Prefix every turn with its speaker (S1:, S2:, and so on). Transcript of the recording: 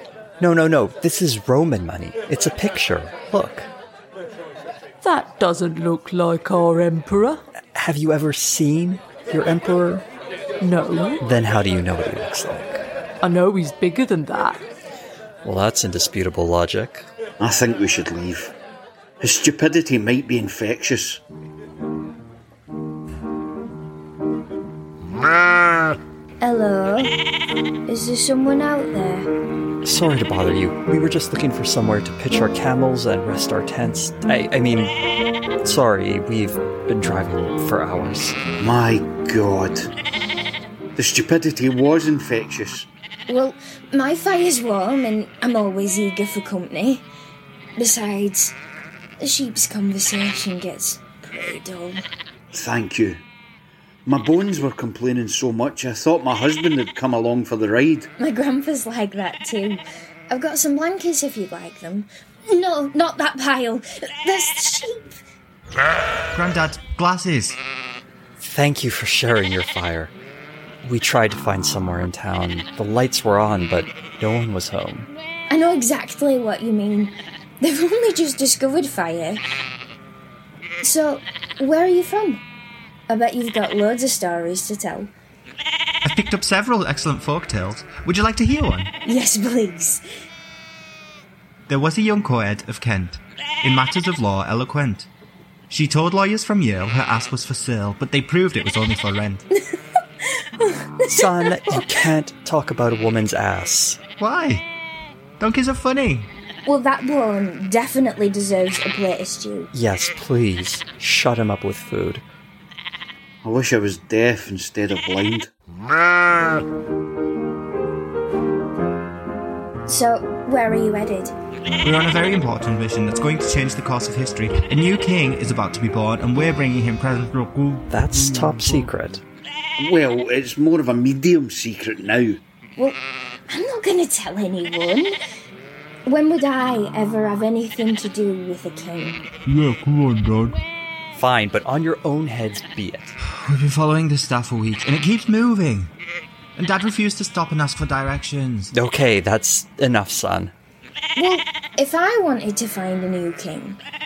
S1: No, no, no. This is Roman money. It's a picture. Look.
S2: That doesn't look like our Emperor.
S1: Have you ever seen your emperor?
S2: No,
S1: Then how do you know what he looks like?
S2: I know he's bigger than that.
S1: Well, that's indisputable logic.
S3: I think we should leave. His stupidity might be infectious.
S4: Hello. Is Is there someone out there?
S1: Sorry to bother you. We were just looking for somewhere to pitch our camels and rest our tents. I, I mean, sorry, we've been driving for hours.
S3: My god. The stupidity was infectious.
S4: Well, my fire's warm and I'm always eager for company. Besides, the sheep's conversation gets pretty dull.
S3: Thank you. My bones were complaining so much, I thought my husband had come along for the ride.
S4: My grandpa's like that too. I've got some blankets if you'd like them. No, not that pile. That's the sheep.
S5: Grandad, glasses.
S1: Thank you for sharing your fire. We tried to find somewhere in town. The lights were on, but no one was home.
S4: I know exactly what you mean. They've only just discovered fire. So, where are you from? I bet you've got loads of stories to tell.
S5: I've picked up several excellent folk tales. Would you like to hear one?
S4: Yes, please.
S5: There was a young coed of Kent, in matters of law eloquent. She told lawyers from Yale her ass was for sale, but they proved it was only for rent.
S1: Son, you can't talk about a woman's ass.
S5: Why? Donkeys are funny.
S4: Well, that one definitely deserves a plate of stew.
S1: Yes, please. Shut him up with food.
S3: I wish I was deaf instead of blind.
S4: So, where are you headed?
S5: We're on a very important mission that's going to change the course of history. A new king is about to be born, and we're bringing him presents.
S1: That's top secret.
S3: Well, it's more of a medium secret now.
S4: Well, I'm not going to tell anyone. When would I ever have anything to do with a king?
S5: Yeah, come on, Dad.
S1: Fine, but on your own heads be it.
S5: We've been following this stuff for weeks, and it keeps moving. And Dad refused to stop and ask for directions.
S1: Okay, that's enough, son.
S4: Well, if I wanted to find a new king,